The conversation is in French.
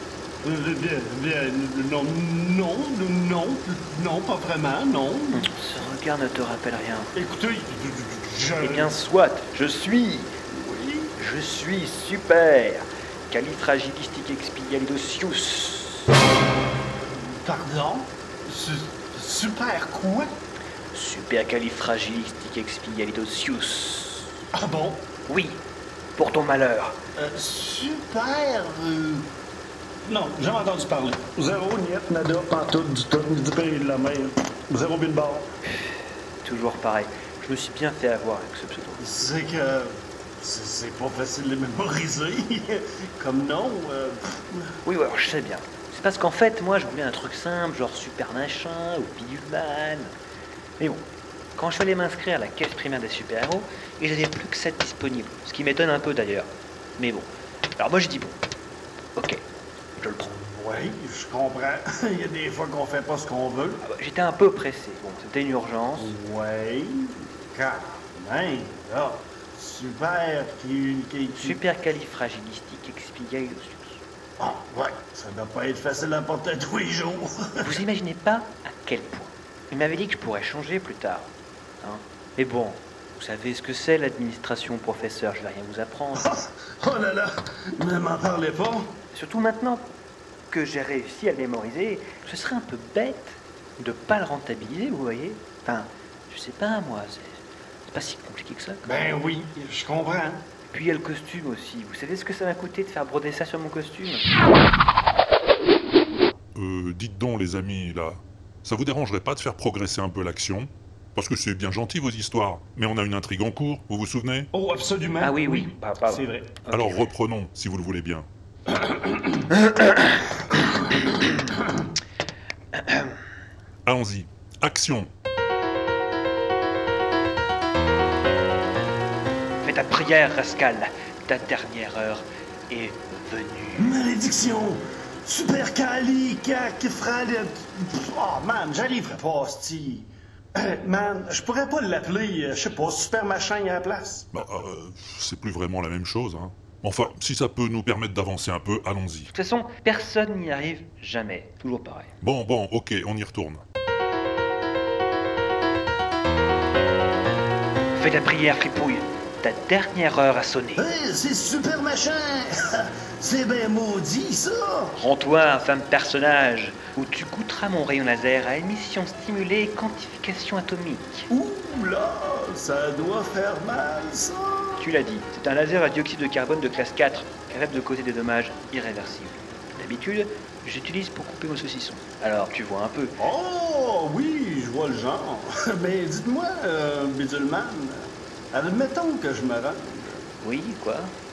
euh, bien, bien, non, non, non, non, pas vraiment, non. Ce regard ne te rappelle rien. Écoutez, je... Eh bien, soit, je suis. Oui, je suis super. Califragilistique expialidocius. Pardon Su- Super quoi Super califragilistique expialidocius. Ah bon Oui, pour ton malheur. Euh, super... euh, Non, jamais entendu parler. Zéro niet, nada, pantoute, du tout, du pays de la mer. Zéro billboard. Toujours pareil. Je me suis bien fait avoir avec ce pseudo. C'est que... C'est c'est pas facile de mémoriser. Comme nom, euh, Oui, ouais, je sais bien. C'est parce qu'en fait, moi, je voulais un truc simple, genre super machin ou Biduman. Mais bon, quand je suis allé m'inscrire à la caisse primaire des super-héros, ils n'avaient plus que 7 disponibles. Ce qui m'étonne un peu d'ailleurs. Mais bon. Alors moi, j'ai dit bon. Ok, je le prends. Oui, je comprends. Il y a des fois qu'on fait pas ce qu'on veut. Ah bah, J'étais un peu pressé. Bon, c'était une urgence. Oui, quand même. là. super qui... qui- qui- Super califragilistique expialidocious. Ah, ouais, ça doit pas être facile à porter à tous les jours. Vous imaginez pas à quel point Il m'avait dit que je pourrais changer plus tard. Hein Mais bon, vous savez ce que c'est l'administration, professeur, je vais rien vous apprendre. Oh là là, ne m'en parlez pas. Surtout maintenant que j'ai réussi à le mémoriser, ce serait un peu bête de pas le rentabiliser, vous voyez Enfin, je sais pas, moi, c'est c'est pas si compliqué que ça. quand Ben même. oui, je comprends. Et puis il y a le costume aussi. Vous savez ce que ça m'a coûté de faire broder ça sur mon costume Euh, dites donc, les amis, là, ça vous dérangerait pas de faire progresser un peu l'action Parce que c'est bien gentil vos histoires, mais on a une intrigue en cours, vous vous souvenez Oh, absolument. Ah oui, oui, bah, bah, C'est vrai. Alors reprenons, si vous le voulez bien. Allons-y, action Fais ta prière, Rascal. Ta dernière heure est venue. Malédiction! Super Cali, cac, frère Oh man, j'arriverai pas, hostie. Euh, man, je pourrais pas l'appeler, euh, je sais pas, Super Machin à la place. Bah, euh, c'est plus vraiment la même chose, hein. Enfin, si ça peut nous permettre d'avancer un peu, allons-y. De toute façon, personne n'y arrive jamais. Toujours pareil. Bon, bon, ok, on y retourne. Fais ta prière, fripouille. Ta dernière heure a sonné. Hey, Eh, c'est Super Machin! c'est ben maudit, ça! Rends-toi, infâme personnage, ou tu goûteras mon rayon laser à émission stimulée et quantification atomique. Ouh là, ça doit faire mal, ça! Tu l'as dit, c'est un laser à dioxyde de carbone de classe 4, capable de causer des dommages irréversibles. D'habitude, j'utilise pour couper mon saucisson. Alors, tu vois un peu. Oh, oui, je vois le genre. Mais dites-moi, euh, Bidulman, admettons que je me rende. Oui, quoi?